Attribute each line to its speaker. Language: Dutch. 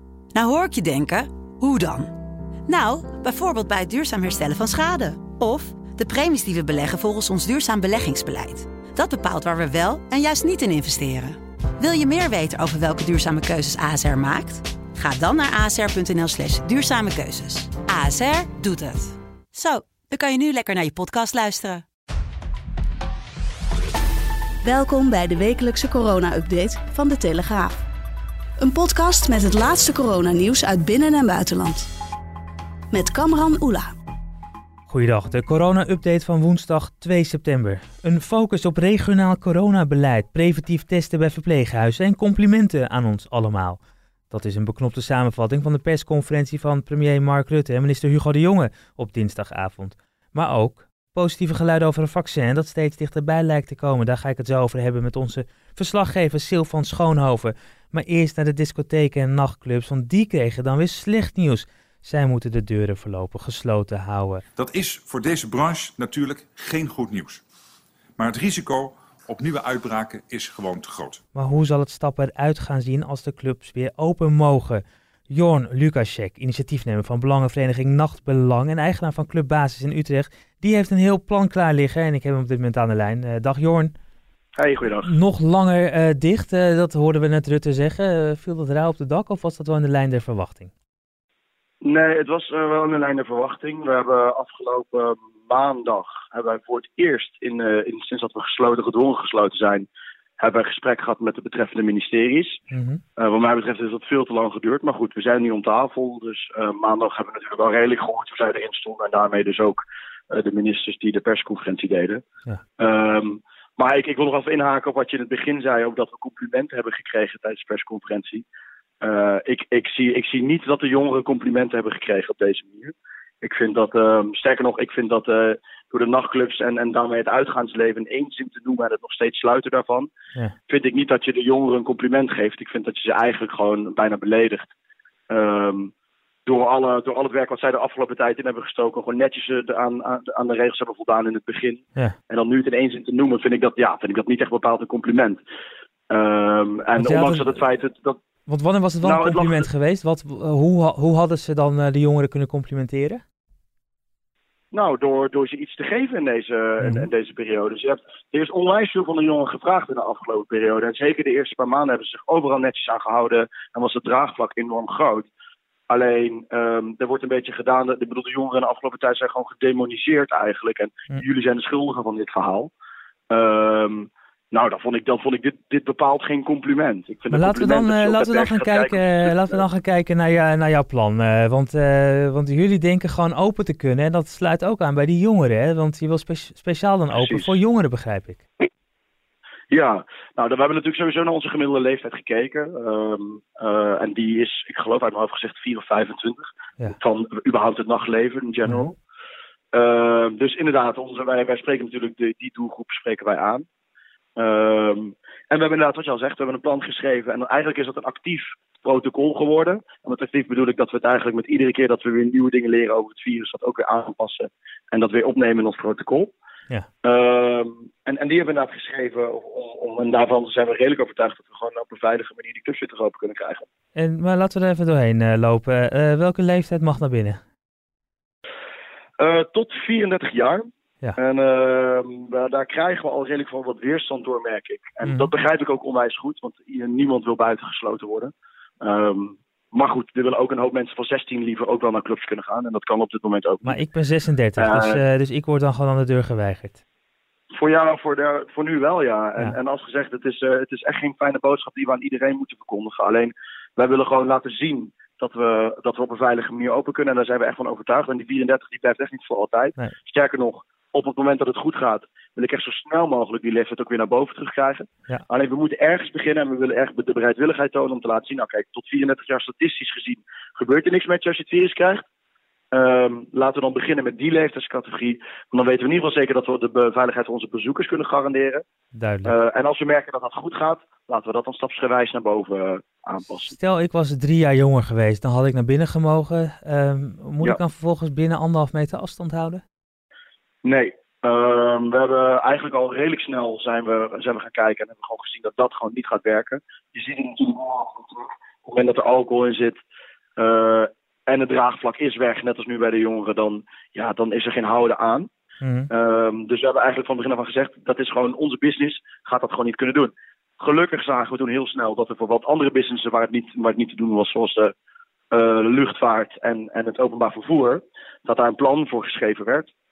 Speaker 1: Nou hoor ik je denken, hoe dan? Nou, bijvoorbeeld bij het duurzaam herstellen van schade. Of de premies die we beleggen volgens ons duurzaam beleggingsbeleid. Dat bepaalt waar we wel en juist niet in investeren. Wil je meer weten over welke duurzame keuzes ASR maakt? Ga dan naar asr.nl slash duurzame keuzes. ASR doet het. Zo, dan kan je nu lekker naar je podcast luisteren.
Speaker 2: Welkom bij de wekelijkse corona-update van De Telegraaf. Een podcast met het laatste coronanieuws uit binnen- en buitenland. Met Kamran Oela.
Speaker 3: Goeiedag, de corona-update van woensdag 2 september. Een focus op regionaal coronabeleid, preventief testen bij verpleeghuizen en complimenten aan ons allemaal. Dat is een beknopte samenvatting van de persconferentie van premier Mark Rutte en minister Hugo de Jonge op dinsdagavond. Maar ook positieve geluiden over een vaccin dat steeds dichterbij lijkt te komen. Daar ga ik het zo over hebben met onze verslaggever Sil van Schoonhoven. Maar eerst naar de discotheken en nachtclubs, want die kregen dan weer slecht nieuws. Zij moeten de deuren voorlopig gesloten houden.
Speaker 4: Dat is voor deze branche natuurlijk geen goed nieuws. Maar het risico op nieuwe uitbraken is gewoon te groot.
Speaker 3: Maar hoe zal het stap eruit gaan zien als de clubs weer open mogen? Jorn Lukasek, initiatiefnemer van Belangenvereniging Nachtbelang en eigenaar van Club Basis in Utrecht, die heeft een heel plan klaar liggen en ik heb hem op dit moment aan de lijn. Uh, dag Jorn.
Speaker 5: Hey, goeiedag.
Speaker 3: Nog langer uh, dicht, uh, dat hoorden we net Rutte zeggen. viel dat raar op de dak of was dat wel in de lijn der verwachting?
Speaker 5: Nee, het was wel in de lijn der verwachting. We hebben afgelopen maandag, hebben wij voor het eerst, in, in, sinds dat we gesloten, gedwongen gesloten zijn, hebben we een gesprek gehad met de betreffende ministeries. Mm -hmm. uh, wat mij betreft is dat veel te lang geduurd. Maar goed, we zijn nu om tafel. Dus uh, maandag hebben we natuurlijk wel redelijk gehoord hoe zij erin stonden. En daarmee dus ook de ministers die de persconferentie deden. Ja. Um, maar ik, ik, wil nog even inhaken op wat je in het begin zei. Ook dat we complimenten hebben gekregen tijdens de persconferentie. ik, ik, zie, ik zie niet dat de jongeren complimenten hebben gekregen op deze manier. Ik vind dat, um, sterker nog, ik vind dat door de nachtclubs en, en daarmee het uitgaansleven in één zin te noemen en het nog steeds sluiten daarvan, ja. vind ik niet dat je de jongeren een compliment geeft. Ik vind dat je ze eigenlijk gewoon bijna beledigt. Um, door, alle, door al het werk wat zij de afgelopen tijd in hebben gestoken, gewoon netjes de, aan, aan, aan de regels hebben voldaan in het begin. Ja. En dan nu het in één zin te noemen, vind ik dat, ja, vind ik dat niet echt bepaald een compliment. Um, en ondanks dat het feit dat, dat
Speaker 3: want wanneer was het wel nou, een compliment lag... geweest? Wat, hoe, hoe hadden ze dan uh, de jongeren kunnen complimenteren?
Speaker 5: Nou, door, door ze iets te geven in deze, in, in, deze periode. Dus je hebt, er is onwijs veel van de jongeren gevraagd in de afgelopen periode. En zeker de eerste paar maanden hebben ze zich overal netjes aan gehouden. En was het draagvlak enorm groot. Alleen, um, er wordt een beetje gedaan. Ik bedoel, de jongeren in de afgelopen tijd zijn gewoon gedemoniseerd eigenlijk. En jullie zijn de schuldigen van dit verhaal. Um, nou, dan vond ik, dan vond ik dit, dit bepaald geen compliment. Ik vind
Speaker 3: maar laten we dan, uh, laten we dan gaan kijken, kijken, laten we dan gaan kijken naar, jou, naar jouw plan. Uh, want, uh, want jullie denken gewoon open te kunnen. En dat sluit ook aan bij die jongeren. Hè? Want je wil spe speciaal dan open Precies. voor jongeren, begrijp ik.
Speaker 5: Ja, nou, we hebben natuurlijk sowieso naar onze gemiddelde leeftijd gekeken. Um, en die is, ik geloof uit mijn hoofd gezegd, 4 of 25. Ja. Van überhaupt het nachtleven in general. Ja. Uh, dus inderdaad, onze, wij, wij spreken natuurlijk de, die doelgroep spreken wij aan. Um, en we hebben inderdaad, wat je al zegt, we hebben een plan geschreven. En eigenlijk is dat een actief protocol geworden. En met actief bedoel ik dat we het eigenlijk met iedere keer dat we weer nieuwe dingen leren over het virus, dat ook weer aanpassen. En dat weer opnemen in ons protocol. Ja. En, en die hebben we inderdaad geschreven. Om, om, en daarvan zijn we redelijk overtuigd dat we gewoon op een veilige manier die clubs weer terug open kunnen krijgen.
Speaker 3: En, maar laten we er even doorheen uh, lopen. Uh, welke leeftijd mag naar binnen?
Speaker 5: Uh, tot 34 jaar. Ja. En uh, daar krijgen we al redelijk van wat weerstand door, merk ik. En mm. dat begrijp ik ook onwijs goed, want niemand wil buitengesloten worden. Um, maar goed, er willen ook een hoop mensen van 16 liever ook wel naar clubs kunnen gaan. En dat kan op dit moment ook.
Speaker 3: Maar ik ben 36, uh, dus, dus ik word dan gewoon aan de deur geweigerd.
Speaker 5: Voor jou, voor, de, voor nu wel, ja. En, ja. en als gezegd, het is, uh, het is echt geen fijne boodschap die we aan iedereen moeten verkondigen. Alleen, wij willen gewoon laten zien dat we, dat we op een veilige manier open kunnen. En daar zijn we echt van overtuigd. En die 34 die blijft echt niet voor altijd. Nee. Sterker nog, op het moment dat het goed gaat, wil ik echt zo snel mogelijk die leeftijd ook weer naar boven terugkrijgen. Ja. Alleen we moeten ergens beginnen en we willen echt de bereidwilligheid tonen om te laten zien, nou kijk, tot 34 jaar statistisch gezien gebeurt er niks met je als je het virus krijgt. Um, laten we dan beginnen met die leeftijdscategorie. Want dan weten we in ieder geval zeker dat we de veiligheid van onze bezoekers kunnen garanderen.
Speaker 3: Duidelijk.
Speaker 5: Uh, en als we merken dat dat goed gaat, laten we dat dan stapsgewijs naar boven uh, aanpassen.
Speaker 3: Stel, ik was drie jaar jonger geweest, dan had ik naar binnen gemogen. Um, moet ja. ik dan vervolgens binnen anderhalf meter afstand houden?
Speaker 5: Nee, Ehm, we hebben eigenlijk al redelijk snel zijn we, zijn we gaan kijken en hebben gewoon gezien dat dat gewoon niet gaat werken. Je ziet het natuurlijk wel. Op het moment dat er alcohol in zit uh, en het draagvlak is weg, net als nu bij de jongeren, dan, ja, dan is er geen houden aan. Mm. Um, dus we hebben eigenlijk van begin af aan gezegd, dat is gewoon onze business, gaat dat gewoon niet kunnen doen. Gelukkig zagen we toen heel snel dat er voor wat andere businessen waar het niet, waar het niet te doen was, zoals de uh, luchtvaart en, en het openbaar vervoer, dat daar een plan voor geschreven werd.